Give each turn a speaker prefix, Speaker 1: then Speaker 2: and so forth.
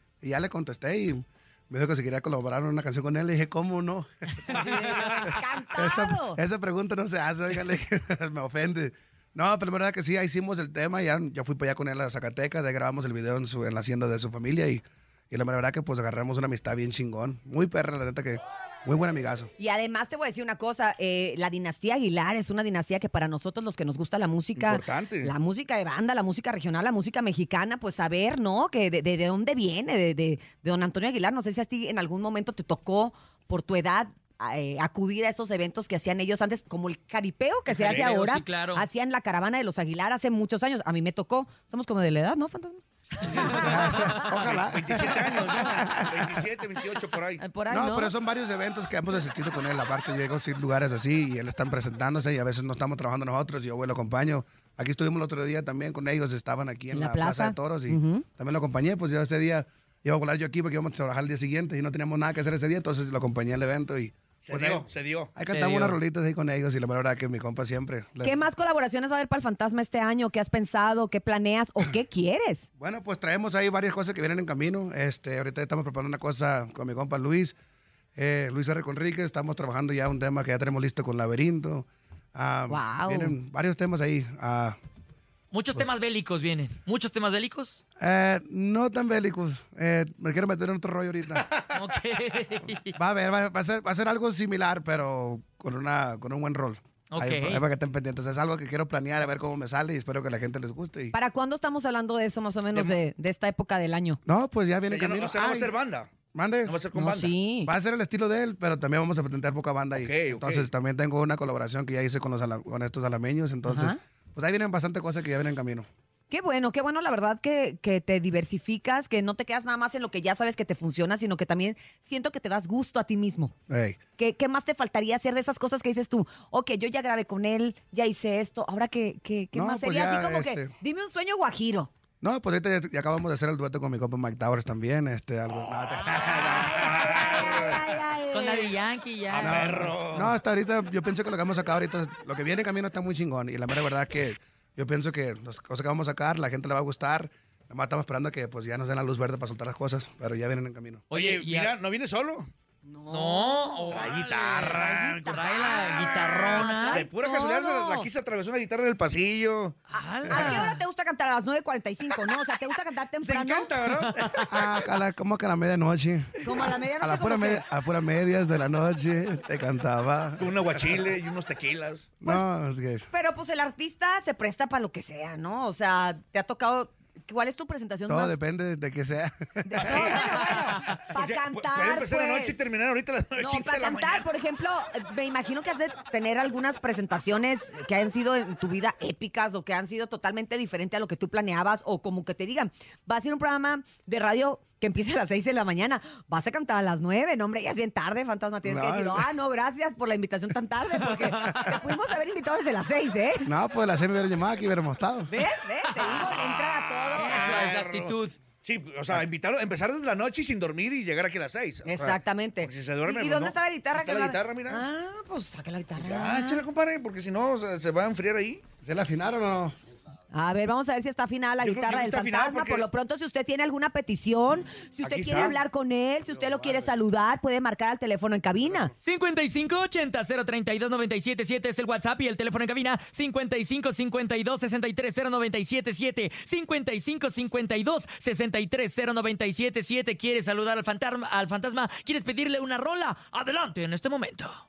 Speaker 1: y ya le contesté y me dijo que si quería colaborar en una canción con él. Le dije, ¿cómo no? Esa,
Speaker 2: Encantado.
Speaker 1: esa pregunta no se hace, oiga, le dije, me ofende. No, pero la verdad que sí, ahí hicimos el tema, ya, ya fui para allá con él a Zacatecas, ahí grabamos el video en, su- en la hacienda de su familia y, y la mera verdad que pues agarramos una amistad bien chingón. Muy perra, la neta que, muy buen amigazo.
Speaker 2: Y además te voy a decir una cosa, eh, la dinastía Aguilar es una dinastía que para nosotros los que nos gusta la música,
Speaker 3: Importante.
Speaker 2: la música de banda, la música regional, la música mexicana, pues saber, ¿no? Que de, de- de dónde viene, de, de- de don Antonio Aguilar, no sé si a ti en algún momento te tocó por tu edad. eh, acudir a estos eventos que hacían ellos antes, como el caripeo que
Speaker 4: El
Speaker 2: se hace
Speaker 4: jaripeo,
Speaker 2: ahora,
Speaker 4: sí, claro.
Speaker 2: hacían la caravana de los Aguilar hace muchos años, a mí me tocó, somos como de la edad, ¿no, Fantasma?
Speaker 1: Ojalá.
Speaker 3: 27 años, ¿no? 27, 28 por ahí.
Speaker 2: Eh, Por ahí,
Speaker 1: No,
Speaker 2: ¿no?
Speaker 1: pero son varios eventos que hemos asistido con él. Aparte, yo llego a sí, lugares así y él están presentándose y a veces no estamos trabajando nosotros. y Yo, güey, lo acompaño. Aquí estuvimos el otro día también con ellos. Estaban aquí en,
Speaker 2: En
Speaker 1: la,
Speaker 2: la
Speaker 1: plaza.
Speaker 2: plaza.
Speaker 1: de Toros y
Speaker 2: Ujú.
Speaker 1: también lo acompañé. Pues yo ese día iba a volar yo aquí porque íbamos a trabajar el día siguiente y no teníamos nada que hacer ese día. Entonces lo acompañé al evento y
Speaker 3: Se
Speaker 1: pues,
Speaker 3: dio,
Speaker 1: ahí,
Speaker 3: se dio.
Speaker 1: ahí
Speaker 4: Se
Speaker 1: cantamos
Speaker 4: dio.
Speaker 1: unas rolitas ahí con ellos y la verdad que mi compa siempre. le-
Speaker 2: ¿Qué más colaboraciones va a haber para el Fantasma este año? ¿Qué has pensado? ¿Qué planeas? ¿O qué quieres?
Speaker 1: Bueno, pues traemos ahí varias cosas que vienen en camino. Este, ahorita estamos preparando una cosa con mi compa Luis, eh, Luis R. Conríquez. Estamos trabajando ya un tema que ya tenemos listo con Laberinto. Ah,
Speaker 2: Guau.
Speaker 1: Vienen varios temas ahí. Ah,
Speaker 4: Muchos temas bélicos vienen. Muchos temas bélicos.
Speaker 1: eh, no tan bélicos. Eh, me quiero meter en otro rollo ahorita.
Speaker 4: Ok.
Speaker 1: Va a ver, va, va a ser, va a ser algo similar, pero con, una, con un buen rol.
Speaker 4: Ok.
Speaker 1: Ahí, ahí para que estén pendientes. Es algo que quiero planear, a ver cómo me sale y espero que a la gente les guste. y-
Speaker 2: ¿Para cuándo estamos hablando de eso más o menos
Speaker 3: De-
Speaker 2: de, de esta época del año?
Speaker 1: No, pues ya
Speaker 3: O
Speaker 1: viene
Speaker 3: sea, ya no,
Speaker 1: camino.
Speaker 3: o sea, no va a
Speaker 1: Ay,
Speaker 3: ser banda.
Speaker 1: mande.
Speaker 3: No va a ser con
Speaker 2: No,
Speaker 3: banda.
Speaker 2: sí.
Speaker 1: Va a ser el estilo de él, pero también vamos a presentar poca banda ahí.
Speaker 3: Ok, ok.
Speaker 1: Entonces, también tengo una colaboración que ya hice con, los ala- con estos alameños. Entonces,
Speaker 2: Ajá.
Speaker 1: pues ahí vienen bastante cosas que ya vienen en camino.
Speaker 2: Qué bueno, qué bueno, la verdad, que, que te diversificas, que no te quedas nada más en lo que ya sabes que te funciona, sino que también siento que te das gusto a ti mismo.
Speaker 1: Ey.
Speaker 2: ¿Qué, qué más te faltaría hacer de esas cosas que dices tú? Ok, yo ya grabé con él, ya hice esto, ahora qué, qué, qué
Speaker 1: No,
Speaker 2: más
Speaker 1: pues
Speaker 2: sería
Speaker 1: ya,
Speaker 2: así como que,
Speaker 1: este-
Speaker 2: dime un sueño guajiro.
Speaker 1: No, pues ahorita ya, ya acabamos de hacer el dueto con mi compa Mike Towers también. Este, algo. No, te-
Speaker 4: Con Daddy Yankee ya.
Speaker 1: No,
Speaker 3: Oh.
Speaker 1: No, hasta ahorita yo pienso que lo que vamos a sacar ahorita, lo que viene en camino está muy chingón. Y la mera verdad que yo pienso que las cosas que vamos a sacar, la gente le va a gustar. Nada más estamos esperando que pues ya nos den la luz verde para soltar las cosas, pero ya vienen en camino.
Speaker 3: Oye,
Speaker 4: y a-
Speaker 3: mira, ¿no viene solo?
Speaker 4: No,
Speaker 3: Trae
Speaker 4: órale,
Speaker 3: guitarra,
Speaker 4: Trae la guitarrona.
Speaker 3: De pura casualidad se la, la quise atravesar una guitarra en el pasillo.
Speaker 2: ¿A qué hora te gusta cantar? A las 9.45, ¿no? O sea, ¿te gusta cantar
Speaker 3: Te
Speaker 2: temprano?
Speaker 3: encanta, ¿verdad?
Speaker 1: Ah, a la- como que a la medianoche.
Speaker 2: Como a la
Speaker 1: A
Speaker 2: medianoche.
Speaker 1: las puras
Speaker 2: como que-
Speaker 1: media- a puras medias de la noche te cantaba.
Speaker 3: Con un aguachile y unos tequilas.
Speaker 1: No, es que-
Speaker 2: Pero pues el artista se presta para lo que sea, ¿no? O sea, te ha tocado. ¿Cuál es tu presentación
Speaker 1: todo
Speaker 2: más?
Speaker 1: depende de que sea.
Speaker 2: No, bueno, bueno. Para cantar.
Speaker 3: Puede empezar la
Speaker 2: pues.
Speaker 3: noche y terminar ahorita a las 9.15
Speaker 2: No,
Speaker 3: de
Speaker 2: para
Speaker 3: la
Speaker 2: cantar,
Speaker 3: mañana.
Speaker 2: por ejemplo, eh, me imagino que has de tener algunas presentaciones que han sido en tu vida épicas o que han sido totalmente diferente a lo que tú planeabas o como que te digan, va a ser un programa de radio que empiece a las 6 de la mañana, vas a cantar a las 9, no hombre, ya es bien tarde, fantasma, tienes que
Speaker 1: No,
Speaker 2: decir,
Speaker 1: no.
Speaker 2: ah, no, gracias por la invitación tan tarde, porque te pudimos haber invitado desde las 6, ¿eh?
Speaker 1: No, pues la C me hubiera llamado aquí, hubiéramos estado.
Speaker 2: ¿Ves? ¿Ves? Te digo,
Speaker 3: Ah,
Speaker 2: le entra a todo.
Speaker 4: Eso es la actitud.
Speaker 3: Sí, o sea, invitarlo, empezar desde la noche y sin dormir y llegar aquí a las 6.
Speaker 2: Exactamente.
Speaker 3: Porque ah. si se duerme,
Speaker 2: ¿Y, y
Speaker 3: pues,
Speaker 2: dónde
Speaker 3: no.
Speaker 2: está la guitarra?
Speaker 3: Está
Speaker 2: que
Speaker 3: la guitarra, mira.
Speaker 2: Ah, pues saca la guitarra.
Speaker 3: Ah, échale, compadre, porque si no o sea, se va a enfriar ahí.
Speaker 1: ¿Se la afinaron o no?
Speaker 2: A ver, vamos a ver si está afinada la
Speaker 3: Yo creo que
Speaker 2: guitarra
Speaker 3: no
Speaker 2: del
Speaker 3: está afinada
Speaker 2: fantasma.
Speaker 3: porque-
Speaker 2: Por lo pronto, si usted tiene alguna petición, si usted
Speaker 1: Aquí
Speaker 2: quiere
Speaker 1: está.
Speaker 2: hablar con él, si usted lo quiere saludar, puede marcar al teléfono en cabina.
Speaker 4: 5580-032-977 es el WhatsApp y el teléfono en cabina 5552-630977. 5552-630977. ¿Quieres saludar al fantasma, al fantasma? ¿Quieres pedirle una rola? Adelante en este momento.